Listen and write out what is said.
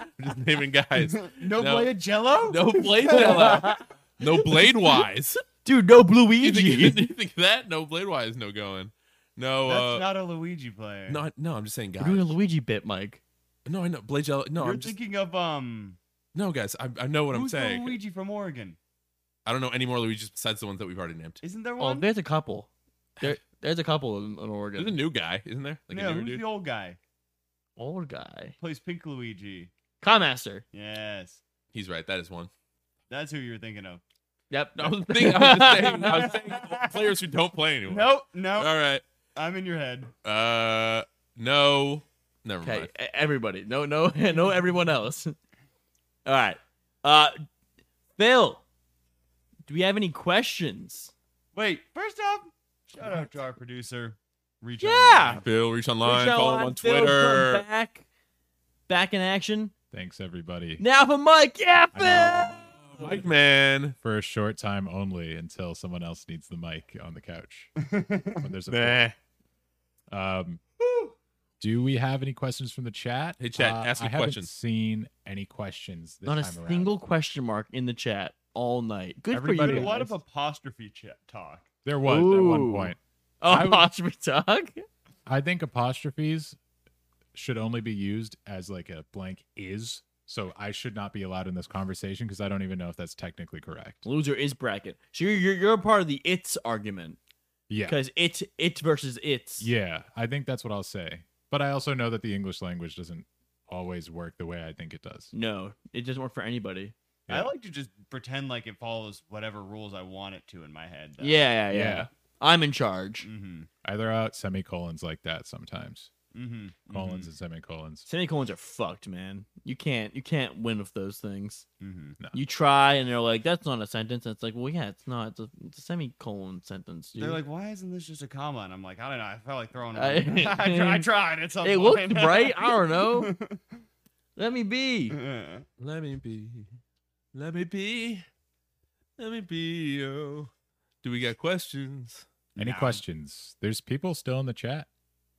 just naming guys. No, No. play of Jello? No uh, Blade Jello. No Blade Wise. Dude, no Blue You think, you Luigi. think that? No Blade Wise, no going. No, That's uh, not a Luigi player. no, no, I'm just saying We're doing a guys. Luigi bit, Mike. No, I know Blade Jello. No, You're I'm just thinking of um no guys. I, I know what I'm who's the saying. Luigi from Oregon? I don't know any more Luigi's besides the ones that we've already named. Isn't there Oh, one? there's a couple. There, there's a couple in, in There's a Oregon. new guy, isn't there? Like no, a newer who's dude. the old guy? Old guy. Plays Pink Luigi. Commaster. Yes. He's right. That is one. That's who you're thinking of. Yep. I was, thinking, I was just saying. I was saying players who don't play anymore. Nope, no. All right. I'm in your head. Uh, no. Never Okay, mind. e- everybody. No, no, no, everyone else. All right. Uh, Phil, do we have any questions? Wait, first off, shout out to our producer. Reach Yeah. out. Phil, reach online. Reach out follow him on Phil, come Twitter. back, back in action. Thanks, everybody. Now for Mike. Yeah, I know. Phil. Mike, man. For a short time only until someone else needs the mic on the couch. when there's a Nah. um, Do we have any questions from the chat? Uh, Hey, chat, ask I me haven't questions. seen any questions this Not a time around. single question mark in the chat all night. Good Everybody- for a you. lot guys. of apostrophe ch- talk. There was at one Ooh. point. Oh, I would- apostrophe talk. I think apostrophes should only be used as like a blank is. So I should not be allowed in this conversation because I don't even know if that's technically correct. Loser is bracket. So you're you're, you're a part of the it's argument Yeah. because it it versus it's. Yeah, I think that's what I'll say. But I also know that the English language doesn't always work the way I think it does. No, it doesn't work for anybody. Yeah. I like to just pretend like it follows whatever rules I want it to in my head. though. Yeah, yeah, yeah, Yeah. I'm in charge. Mhm. I throw out semicolons like that sometimes. Mhm. Colons and semicolons. Semicolons are fucked, man. You can't you can't win with those things. Mhm. You try and they're like, that's not a sentence. And it's like, well, yeah, it's not. It's a, it's a semicolon sentence. Dude. They're like, why isn't this just a comma? And I'm like, I don't know. I felt like throwing it. I- away. I, tr- I tried. It's it looked right. I don't know. Let me be. know. Let me be. Let me be. Let me be. Oh. Do we got questions? Any Nah. questions? There's people still in the chat.